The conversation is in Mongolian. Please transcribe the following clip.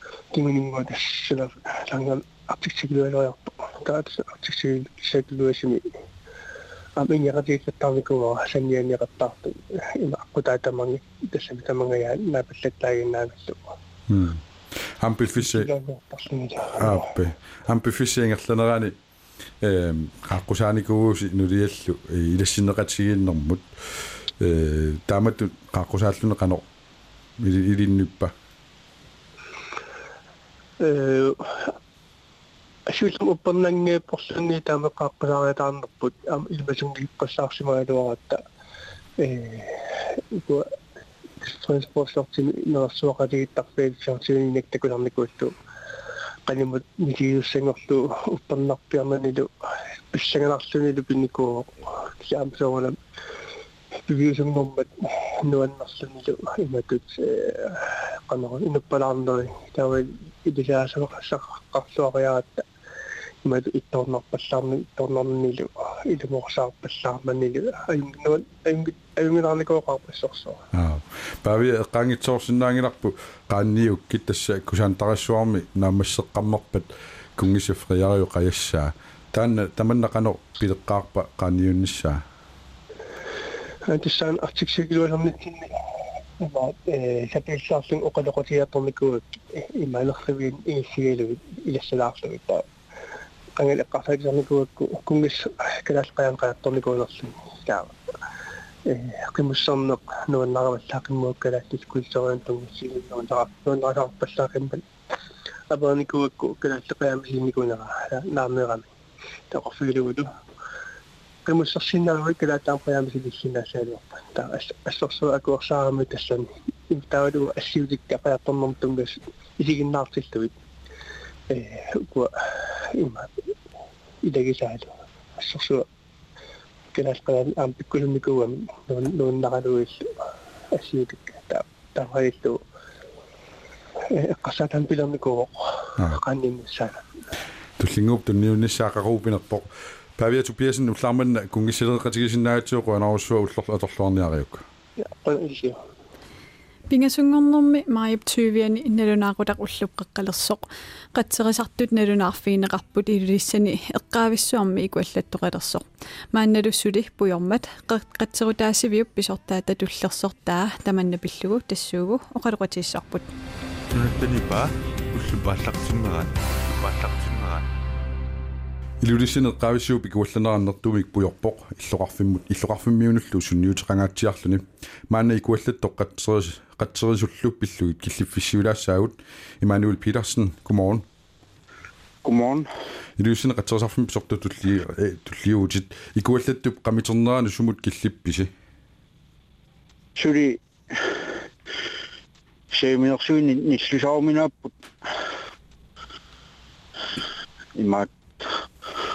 kinguningua tassula langan artiksiklualoriarpo taat artiksikluasimi амингератииккаттарникуа саннианиqattaartu има аққутаатаманги тассами тамангая наапаллаттаагиннаамаллу м ампифисе ааппе ампифисиингерланерани эм қаққусааникууси нулиаллу илассинеқатсигииннэрмут э тааматту қаққусааллуне қано илиннуппа э асуулам уппернангee порлунни таама қаққусаариатаарнерпут ам илмасунгииппассаарсимагалуаратта э уку транспортлортими нерсуақалигиттарфиилсартиининак такуларникуаллу qalimut nikiussangorlu upparnarpiarnanilu писсаганарлунилу пинникуу киаамсоорнам пивиусунгормат нуаннарлунилу иматут qanara inuppalarneri tawa илисаасақассаққарлуариаратта имату ittornarpallarni ittornarnillu илуморсаарпаллаарманнилу аюнгнуан аюнгит авимиларникооқарпа сорсоо аа пави қаангитсоорсинаангиларпу қаанниукки тасса кусаантарассуарми наамассеққаммарпат кунгиса фриарио қаяссаа таанна таманнақано пилеққаарпа қаанниуннссаа тиссаан артиксигилуалерникинни има э сапилсаарлун оқалоқутиаторникуут ималерсивиин иисигалуит илассалаарлуит таа angel eqqarsaaqisarnikuakku kungas kalaallaqayanqaattornikuunerlu taava э кулсериан тунгиссигилуун таа нуаннараасаарпаллаақиммал абааникуакку калааллеқаамисимникунера наамерами тақорфигилугуту qimmussarsinnaruit kalaataamqayaamisilissinnaasaaliorpa ta ассорсуа акуарсаарами тассан таавалу ассиуликка qajattornum tungas isiginnaartilluvit э уа има идагисаалу ассорсуа калаалqalaan аам пиккулунникуами нууннаралуиллу ассиуликка та тааваллу эққасаатан пилэрникуо qannimmissаана туллингууп тунниунниссаақаруупинерпоқ Pavia Tobiasen уллаарманна кунгиссилеэқатигисиннаатсуоқ анаруссуа уллорлу аторлуарниариук qanillu пингасунгорнэрми маип 20-ани налунаагутақ уллуп қеққалерсоқ қатсерисартут налунаарфиинеқарпут илулиссани эққаависсуарми икуаллаттоқалерсоқ маанналуссули пуйормат қатсерутаассивиуп писортаата туллерсортаа таманна пиллугу тассуугу оқалоқатииссарпут тунаттанипа уллупааллартиммерат уллупааллартиммерат илулиссинеққаависсууп икуалланераннэртумик пуйорпоқ иллоқарфиммут иллоқарфиммиунуллу сунниутеқангаатсиарлуни маана икуаллаттоқ қатсерис қатсерисуллуп пиллугит киллиффиссиулаассаагут Имануэл Питерсен godmorgen Godmorgen. илулиссине қатсерисарфим писорту тулли туллиуутит икуаллаттуп қамитернераану сумут киллипписи Сюри сеэминерсуини ниллусауминааппут имаат